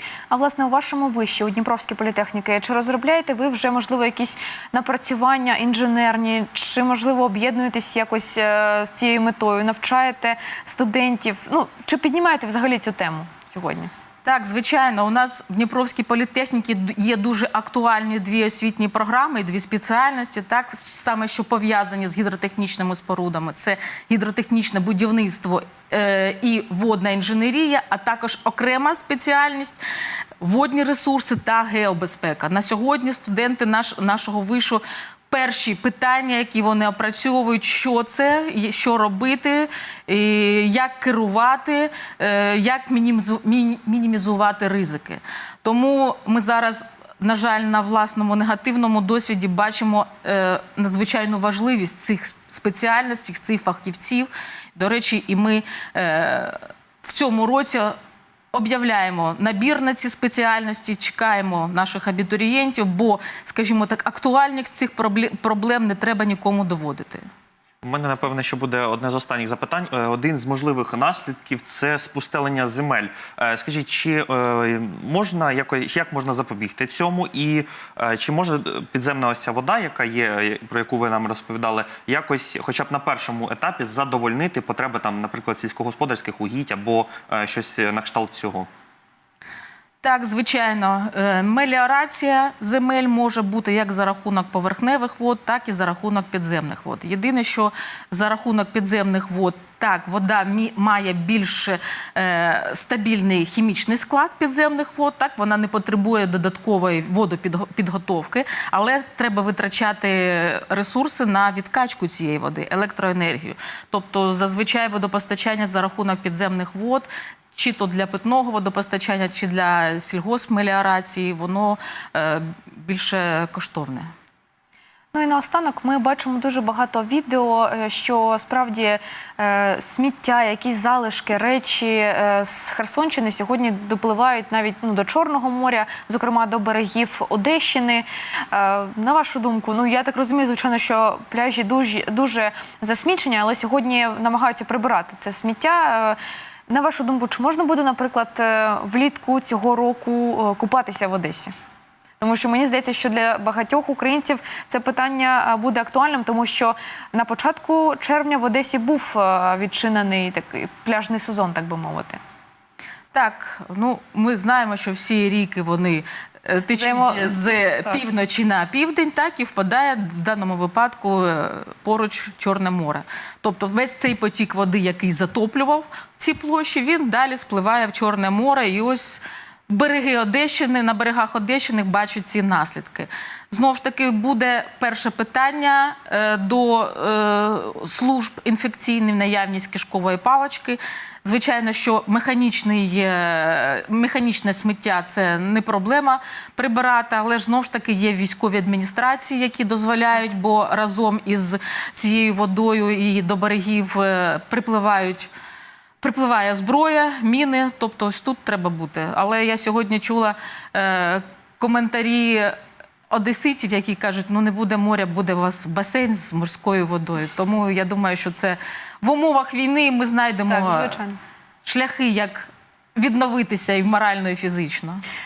А власне у вашому виші у Дніпровській політехніки чи розробляєте ви вже можливо якісь напрацювання інженерні, чи можливо об'єднуєтесь якось е, з цією метою, навчаєте студентів? Ну чи піднімаєте взагалі цю тему сьогодні? Так, звичайно, у нас в Дніпровській політехніці є дуже актуальні дві освітні програми, дві спеціальності, так саме що пов'язані з гідротехнічними спорудами. Це гідротехнічне будівництво е, і водна інженерія, а також окрема спеціальність водні ресурси та геобезпека. На сьогодні студенти наш, нашого вишу. Перші питання, які вони опрацьовують, що це, що робити, як керувати, е, як мінімізувати ризики. Тому ми зараз, на жаль, на власному негативному досвіді бачимо е, надзвичайну важливість цих спеціальностей, цих фахівців. До речі, і ми е, в цьому році об'являємо набір на ці спеціальності, чекаємо наших абітурієнтів, бо, скажімо так, актуальних цих пробле- проблем не треба нікому доводити. У мене напевне, що буде одне з останніх запитань. Е, Один з можливих наслідків це спустелення земель. Е, Скажіть, чи е, можна якось як можна запобігти цьому, і чи може підземна ось ця вода, яка є, про яку ви нам розповідали, якось, хоча б на першому етапі, задовольнити потреби там, наприклад, сільськогосподарських угідь або щось на кшталт цього? Так, звичайно, Е, меліорація земель може бути як за рахунок поверхневих вод, так і за рахунок підземних вод. Єдине, що за рахунок підземних вод. Так, вода має більш е, стабільний хімічний склад підземних вод. Так, вона не потребує додаткової водопідготовки, але треба витрачати ресурси на відкачку цієї води, електроенергію. Тобто, зазвичай водопостачання за рахунок підземних вод чи то для питного водопостачання, чи для сільгоспмеліорації, воно е, більше коштовне. Ну і наостанок ми бачимо дуже багато відео, е, що справді е, сміття, якісь залишки, речі з Херсонщини сьогодні допливають навіть ну, до Чорного моря, зокрема до берегів Одещини. На вашу думку, ну я так розумію, звичайно, що пляжі дуже, дуже засмічені, але сьогодні намагаються прибирати це сміття. Е, на вашу думку, чи можна буде, наприклад, е, влітку цього року е, купатися в Одесі? Тому що мені здається, що для багатьох українців це питання буде актуальним, тому що на початку червня в Одесі був відчинений такий пляжний сезон, так би мовити. Так, ну ми знаємо, що всі ріки вони е, течуть Займо... з так. півночі на південь, так і впадає в даному випадку е, поруч Чорне море. Тобто весь цей потік води, який затоплював ці площі, він далі спливає в Чорне море. І ось береги Одещини, на берегах Одещини бачать ці наслідки. Знову ж таки, буде перше питання е, до е, служб інфекційних наявність кишкової палички. Звичайно, що механічний, механічне сміття це не проблема прибирати, але ж знову ж таки є військові адміністрації, які дозволяють, бо разом із цією водою і до берегів е, припливають. Припливає зброя, міни, тобто ось тут треба бути. Але я сьогодні чула е, коментарі одеситів, які кажуть, ну не буде моря, буде у вас басейн з морською водою. Тому я думаю, що це в умовах війни ми знайдемо Так, шляхи, як відновитися і морально, і фізично.